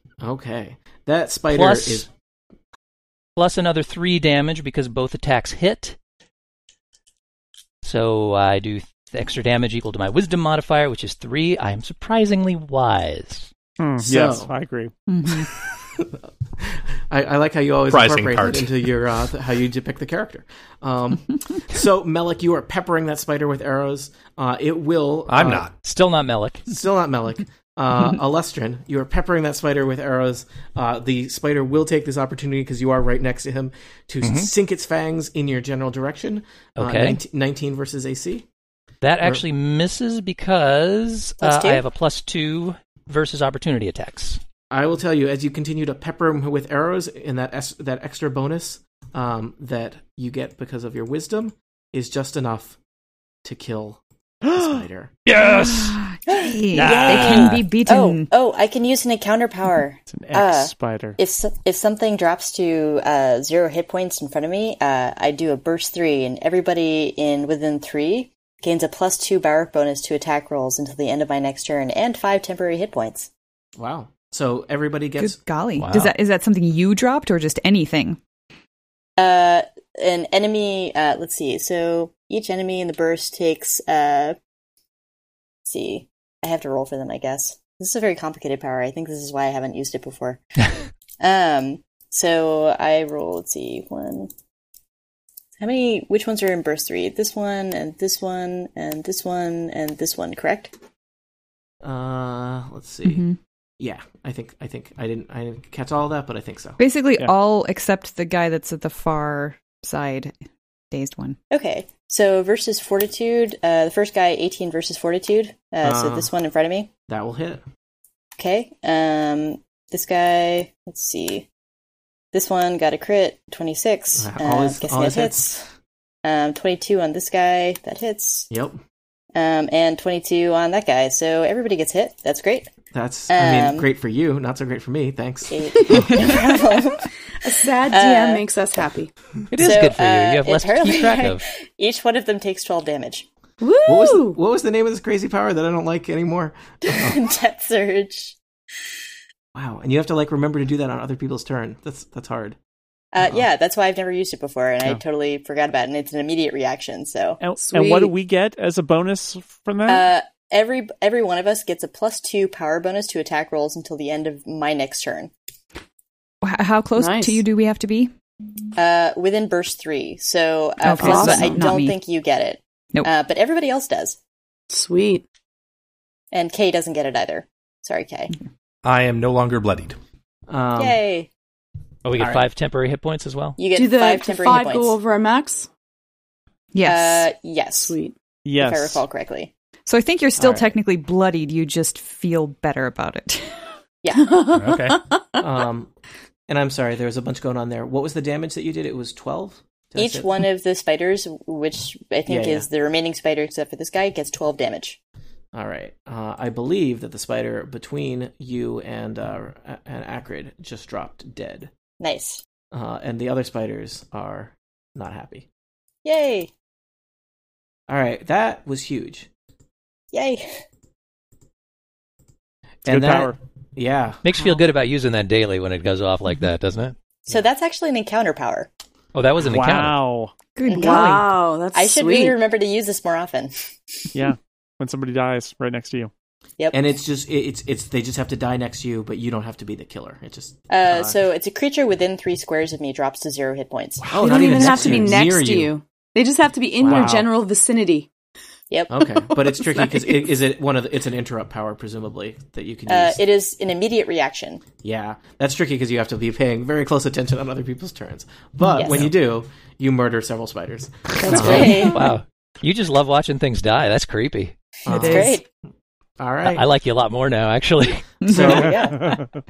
Okay. That spider Plus- is plus another three damage because both attacks hit. So I do th- extra damage equal to my wisdom modifier, which is three. I am surprisingly wise. Mm, So- yes, I agree. Mhm. I, I like how you always Surprising incorporate part. that into your uh, th- how you depict the character. Um, so Melik, you are peppering that spider with arrows. Uh, it will. I'm uh, not. Still not Melik. Still not Melik. Uh, Alestrin, you are peppering that spider with arrows. Uh, the spider will take this opportunity because you are right next to him to Mm-hmm. sink its fangs in your general direction. Uh, Okay. 19, 19 versus AC. That actually misses because uh, Plus two? I have a plus two versus opportunity attacks. I will tell you as you continue to pepper him with arrows, and that es- that extra bonus um, that you get because of your wisdom is just enough to kill the spider. Yes. Jeez, They Yeah. can be Oh, beaten. oh, I can use an encounter power. It's an X Uh, spider. If so- if something drops to uh, zero hit points in front of me, uh, I do a burst three, and everybody in within three gains a plus two barrack bonus to attack rolls until the end of my next turn, and five temporary hit points. Wow. So everybody gets Good golly. Wow. Does that is that something you dropped or just anything? Uh, an enemy. Uh, let's see. So each enemy in the burst takes. Uh, let's see, I have to roll for them. I guess this is a very complicated power. I think this is why I haven't used it before. um. So I roll. Let's see. One. How many? Which ones are in burst three? This one and this one and this one and this one. Correct. Uh, let's see. Mm-hmm. Mhm. Yeah, I think I think I didn't I didn't catch all that, but I think so. Basically, Yeah. all except the guy that's at the far side, dazed one. Okay. So versus fortitude. Uh, the first guy eighteen versus fortitude. Uh, Uh. so this one in front of me. That will hit. Okay. Um, this guy. Let's see. This one got a crit, twenty six. Uh, Uh, all his- guessing all that his hits. Um, twenty two on this guy. That hits. Yep. Um, and twenty two on that guy. So everybody gets hit. That's great. That's I mean Um, great for you, not so great for me. Thanks. Eight. No problem. A sad DM Uh, makes us happy. It is So, good for you. uh, You have less to apparently keep track I- of. Each one of them takes twelve damage. Woo! What was what was the name of this crazy power that I don't like anymore? Oh. Death surge. Wow. And you have to like remember to do that on other people's turn. That's that's hard. Uh, Oh. Uh-huh. yeah, that's why I've never used it before, and I Yeah. totally forgot about it. And it's an immediate reaction. So And, and what do Sweet. we get as a bonus from that? uh, every every one of us gets a plus two power bonus to attack rolls until the end of my next turn. Wh- How close Nice. to you do we have to be? Uh, within burst three. So, uh, Okay, Philippa, awesome. I Not don't me. think you get it. Nope. Uh, but everybody else does. Sweet. And Kay doesn't get it either. Sorry, Kay. I am no longer bloodied. Um Yay. Oh, we get Alright. five temporary hit points as well. You get Do the five do temporary hit five points. go over our max? Yes. Uh, yes. Sweet. yes. If I recall correctly. so I think you're still all right. technically bloodied. You just feel better about it. Okay. um and I'm sorry, there was a bunch going on there. What was the damage that you did? It was twelve? Each one of the spiders, which I think Yeah, yeah. is the remaining spider except for this guy, gets 12 damage. All right. Uh, I believe that the spider between you and uh, and Acrid just dropped dead, Nice. uh, and the other spiders are not happy. Yay. All right, that was huge. Yay. It's good that, power. Yeah. Makes you feel good about using that daily when it goes off like that, doesn't it? So that's actually an encounter power. Oh, that was an encounter. Wow. Good Mhm. golly. Wow, that's I should sweet. really remember to use this more often. Yeah. When somebody dies right next to you. Yep. And it's just it, it's it's they just have to die next to you, but you don't have to be the killer. It just Uh, so it's a creature within three squares of me drops to zero hit points. oh, they not don't even have next to be you, next near to you. They just have to be in Wow. your general vicinity. Yep. Okay, but it's tricky because it, is it one of the, it's an interrupt power presumably that you can Uh, use. it is an immediate reaction. yeah, that's tricky because you have to be paying very close attention on other people's turns. But Yes. when you do, you murder several spiders. That's great. Wow. You just love watching things die. That's creepy. That's great. Um, All I, right. I like you a lot more now, actually. so Yeah.